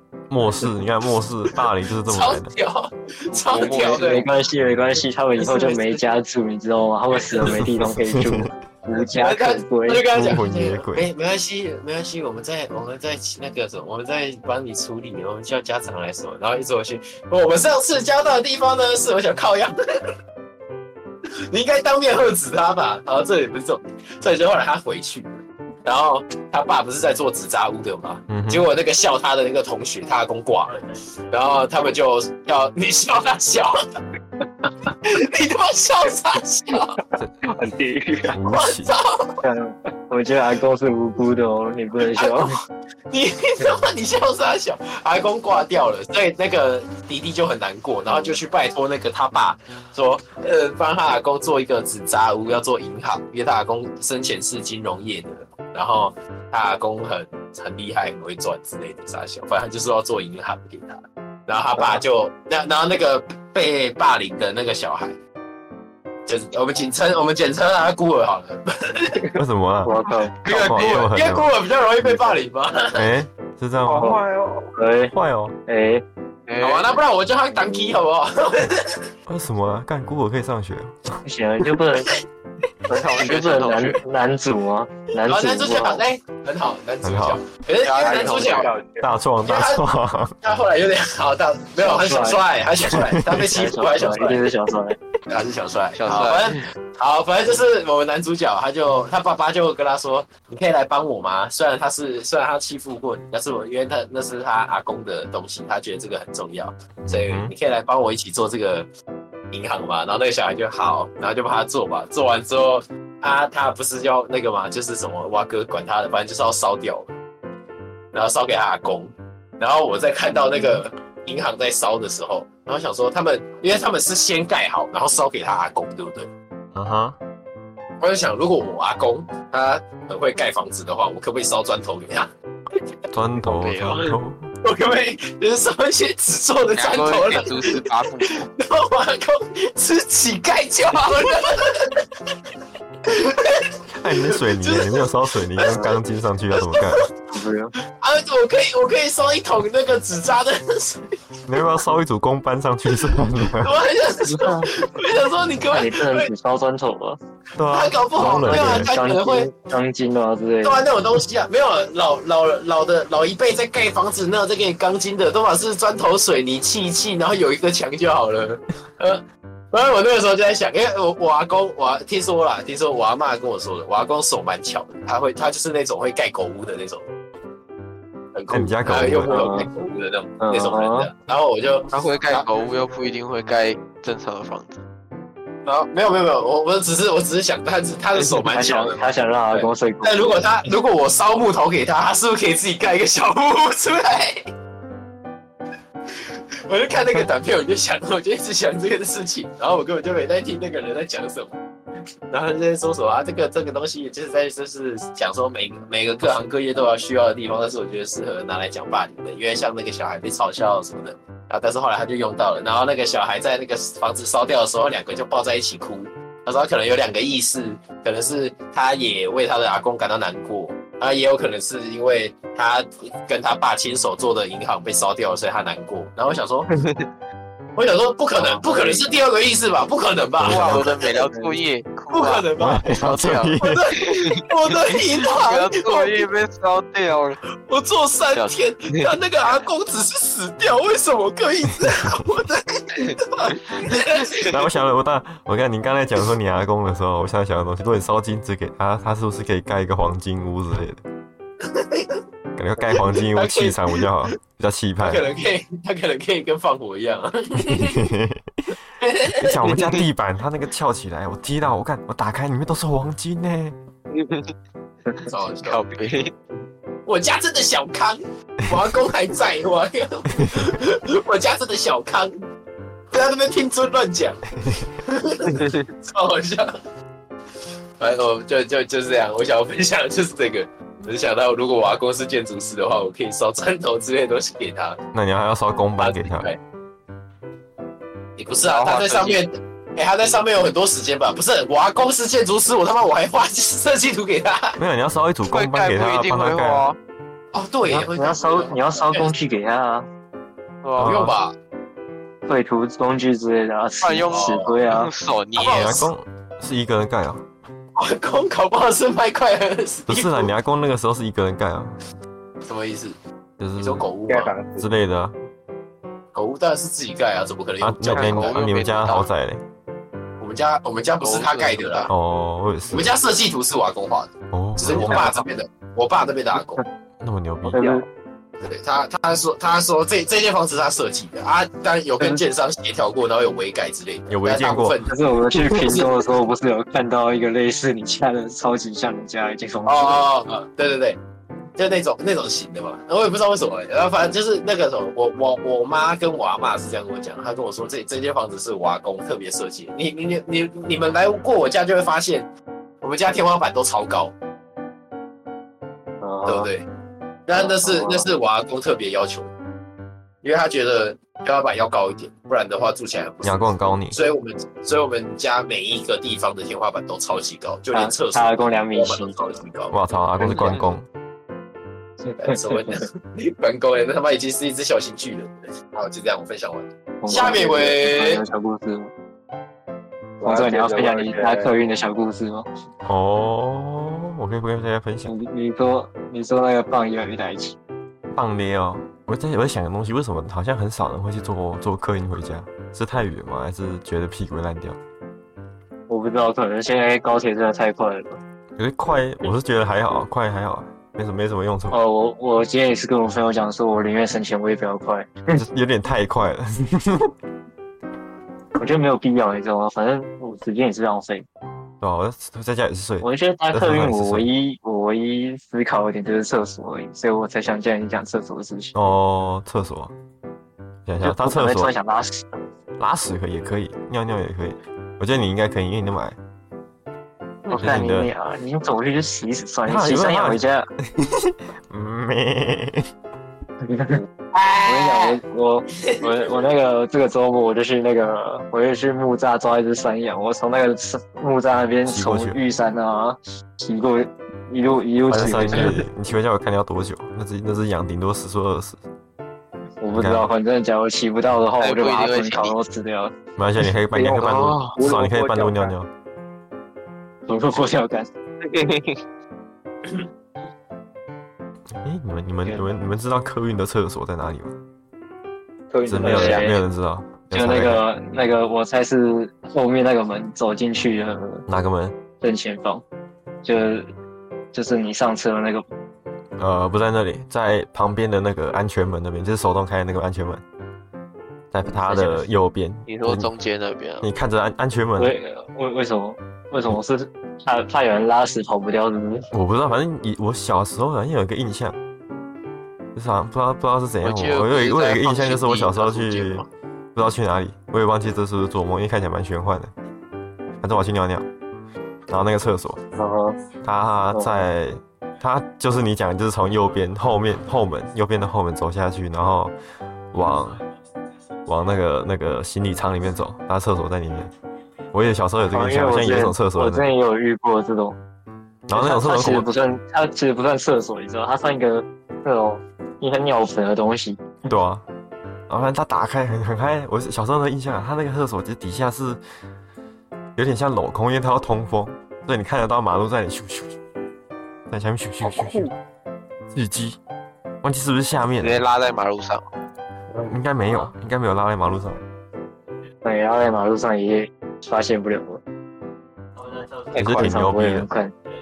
末世，你看末世霸凌就是这么超来的。屌超屌的没。关系，没关系，他们以后就没家住，你知道吗？他们死了没地方可以住，无家可归我就。跟他讲，孤魂野鬼没没关系，没关系，我们再我们再那个什么，我们再帮你处理，我们叫家长来什么，然后一直回去，我们上次交到的地方呢，是我想靠腰， 你应该当面喝止他吧。然后这也不是重点，所以就后来他回去，然后他爸不是在做纸扎屋的吗？嗯哼结果那个笑他的那个同学，他阿公挂了，然后他们就要你笑他笑， 你他妈笑啥笑？很地狱啊！无我情，操！看我觉得阿公是无辜的哦，你不能笑。 你他妈你笑啥笑？阿公挂掉了，所以那个弟弟就很难过，然后就去拜托那个他爸说，呃，帮他阿公做一个纸扎屋，要做银行，因为他阿公生前是金融业的，然后他阿公很很厉害，很会赚之类的傻笑，反正就是要做银行给他。然后他爸就那然后那个被霸凌的那个小孩，就是我们简称我们简称他孤儿好了，为什么啊？我靠！因为孤儿因为孤儿比较容易被霸凌嘛。哎、是这样吗？ 哎坏哦，哎，好啊吧，那不然我叫他当 key 好不好？为什么啊？干孤儿可以上学？不行啊，你就不能，很好，你就学不生能同学，男男主吗？男然后男主主角吗？哎，很好，男主很好角，可是因为男主角大创大创，啊他后来有点好到没有，他小帅，他小帅，他被欺小负还小帅，帅，一定是小帅。他是小帅，小帅好反正好，反正就是我们男主角，他就他爸爸就跟他说，你可以来帮我吗？虽然他是虽然他欺负过你，但是我因为他那是他阿公的东西，他觉得这个很重要，所以嗯你可以来帮我一起做这个银行嘛。然后那个小孩就好，然后就帮他做嘛。做完之后，啊，他不是要那个嘛，就是什么蛙哥管他的，反正就是要烧掉，然后烧给他阿公。然后我在看到那个银行在烧的时候，然后想说他们，因为他们是先盖好，然后烧给他阿公，对不对？啊哈，我就想，如果我阿公他很会盖房子的话，我可不可以烧砖头给他？ 砖头没有砖头，我可不可以就是烧一些纸做的砖两头来个点蛛丝八 步错，然后我阿公吃乞丐就好了。 那你是水泥，你没有烧水泥，用钢筋上去要怎么干？不用，啊，我可以，我可以烧一桶那个纸扎的水。你要不要烧一组公班上去算了？我很想说，我想说你根那本你不能只烧砖头吧？对 啊他，搞不好哎装人没有啊的，他钢可能会筋、钢筋啊之类对的。啊，那种东西啊，没有老老老的老一辈在盖房子，那种在给你钢筋的，都把是砖头水泥砌一砌，然后有一个墙就好了。 呃，然后我那个时候就在想，因为我我阿公，我阿听说啦，听说我阿妈跟我说的，我阿公手蛮巧的，他会他就是那种会盖狗屋的那种，很酷，哎你家狗屋然后用木头啊盖狗屋的那种、嗯那种人的。然后我就他会盖啊狗屋又不一定会盖正常的房子。然后没有没有没有，我我只是我只是想，他是他的手蛮他巧想的嘛。他想让阿公睡过。但如果他如果我烧木头给他，他是不是可以自己盖一个小木屋出来？ 我就看那个短片，我就想，我就一直想这个事情，然后我根本就没在听那个人在讲什么，然后他就在说什么啊，这个这个东西就是在就是讲说每个每个各行各业都要需要的地方，但是我觉得适合拿来讲霸凌的，因为像那个小孩被嘲笑什么的，啊，但是后来他就用到了，然后那个小孩在那个房子烧掉的时候，两个就抱在一起哭，他说他可能有两个意思，可能是他也为他的阿公感到难过，啊，也有可能是因为他跟他爸亲手做的银行被烧掉了，所以他难过。然后我想说，我想说不可能，不可能是第二个意思吧？不可能吧？哇，我的美疗作业，酷不可能吧？我也 要这样。我的我的银我行，注意被烧掉了。我做三天，他那个阿公只是死掉，为什么可以这样？我的 银 行，来，我想了，我大，我看你刚才讲说你阿公的时候，我现在想的东西，如果你烧金子给他，他是不是可以盖一个黄金屋之类的？感觉盖黄金屋气场比较好，比较气他派可。能可以，他可能可以跟放火一样 啊！你讲我们家地板，它那个翘起来，我踢到，我看我打开里面都是黄金呢、超好笑靠背，我家真的小康，我阿公还在，我阿 公我家真的小康，不要在那边听尊乱讲，超好笑。哎，我就就就是这样，我想要分享的就是这个。我就想到，如果我阿公是建筑师的话，我可以烧砖头之类的东西给他，那你还要烧公版给他？对。你不是啊？他在上面，哎、他在上面有很多时间吧？不是，我阿公是建筑师，我他妈我还画设计图给他。没有，你要烧一组会公版盖给不他一，定帮他会盖啊。花，哦，对你耶要，你要烧你要烧工具给他啊，哦不用吧？绘图工具之类的啊，尺啊用尺规啊哦用，手捏好不好你阿公是一个人盖啊？我阿 公搞不好是卖快乐死。不是啊嗯啦，你阿公那个时候是一个人盖啊， 什么意思？就你是说狗屋盖吗？房子之类的啊。狗屋当然是自己盖啊，怎么可能啊用，那叫盖你狗啊又你们变家大豪宅嘞？我们家我们家不是他盖的啦，哦，我也是我们。家设计图是我阿公画的，哦，只是我爸这边的，我爸这边的阿公。那么牛逼，对不对，他他说他说这这间房子是他设计的啊，当然有跟建商协调过，然后有微改之类的，有违建过但大部可分是我们去屏东的时候，不是有看到一个类似你家的，超级像你家的一间公哦司，哦哦，对对对，就那种那种型的嘛，我也不知道为什么、然后反正就是那个什么，我我我妈跟我阿妈是这样跟我讲，她跟我说这这间房子是我阿公特别设计的，你你你你你们来过我家就会发现，我们家天花板都超高，对对啊嗯不？哦对？那那是那是我阿公特别要求的，因为他觉得天花板要高一点，不然的话住起来很不你舒阿服。公很高你，所以我们所以我们家每一个地方的天花板都超级高，就连厕所大大概两米天花板都超级高。我操，阿公是关公，所谓 的关公人，那他妈已经是一只小型巨人了。好，就这样，我分享完了。下面一位有小故事吗？我说你要分享你搭客运的小故事吗？哦，我可以不跟大家分享你你说你说那个棒越来越大一起，棒咧哦。我在我在想个东西，为什么好像很少人会去坐坐客运回家？是太远吗？还是觉得屁股会烂掉？我不知道，可能现在高铁真的太快了吧。可是快，我是觉得还好，快还好，没什么没什么用处，哦，我我今天也是跟我朋友讲说，我宁愿省钱，我也不要快。有点太快了。 我觉得没有必要，你知道吗？反正我时间也是浪费。对啊，我在在家也是睡。我觉得搭客运，我唯一我唯一思考的点就是厕所而已，所以我才想叫你讲厕所的事情。哦，厕所，想一就下，到厕我突所然想拉屎，拉屎可以也可以，尿尿也可以。我觉得你应该可以，因为你那么矮。我觉得看你你的你啊，你走过去就洗死算那了，有洗没有三那下回家。嗯 咩，我跟你讲，哎我我我我那个这个周末我就去那个，我就去木栅抓一只山羊，我从那个山木栅那边骑过从去玉山啊骑过，一路一路反正骑三过去，你你骑回家我看你要多久？那只那只羊顶多十说二十，我不知道，反正假如骑不到的话，哎我就把不一它定会炖烤肉吃掉，没关系，啊你可以半你可以半哦路，至少你可以半路尿尿。我就过掉干。诶，你们你们对你们你们知道客运的厕所在哪里吗？ 真没没有有人没有人，人知道。就那个那个，我猜是后面那个门走进去的哪个门？正前方，就就是你上车的那个呃，不在那里，在旁边的那个安全门那边，就是手动开的那个安全门，在它的右边。你说就是中间那边啊，你看着安安全门，为为为什么为什么是怕怕有人拉屎跑不掉，是不是？我不知道，反正以我小时候好像有一个印象，就是好像不知道不知道是怎样，我记得我我有一不我是在有一个印放象就是我行李小时候那附近去吗不知道去哪里，我也忘记这是不是做梦，因为看起来蛮玄幻的。反正我去尿尿，然后那个厕所，然后它在它就是你讲的，就是从右边后面后门右边的后门走下去，然后往往那个那个行李舱里面走，它厕所在里面。我也小时候有这个哦印因为象，好我像之有一种前厕所我之在那里，前也有遇过这种，然后那种它厕它其所实我不算，它其实不算厕所，你知道，它算一个那种一个尿盆的东西，对啊，然后反正他打开很很嗨，我是小时候的印象啊，他那个厕所就底下是有点像镂空，因为它要通风，所以你看得到马路在你咻咻咻，在下面咻咻咻咻，日机，忘记是不是下面直接了，拉在马路上，应该没有，应该没有拉在马路上。对，然后在马路上也发现不了我，太可是快了，挺牛正常不会逼的很快。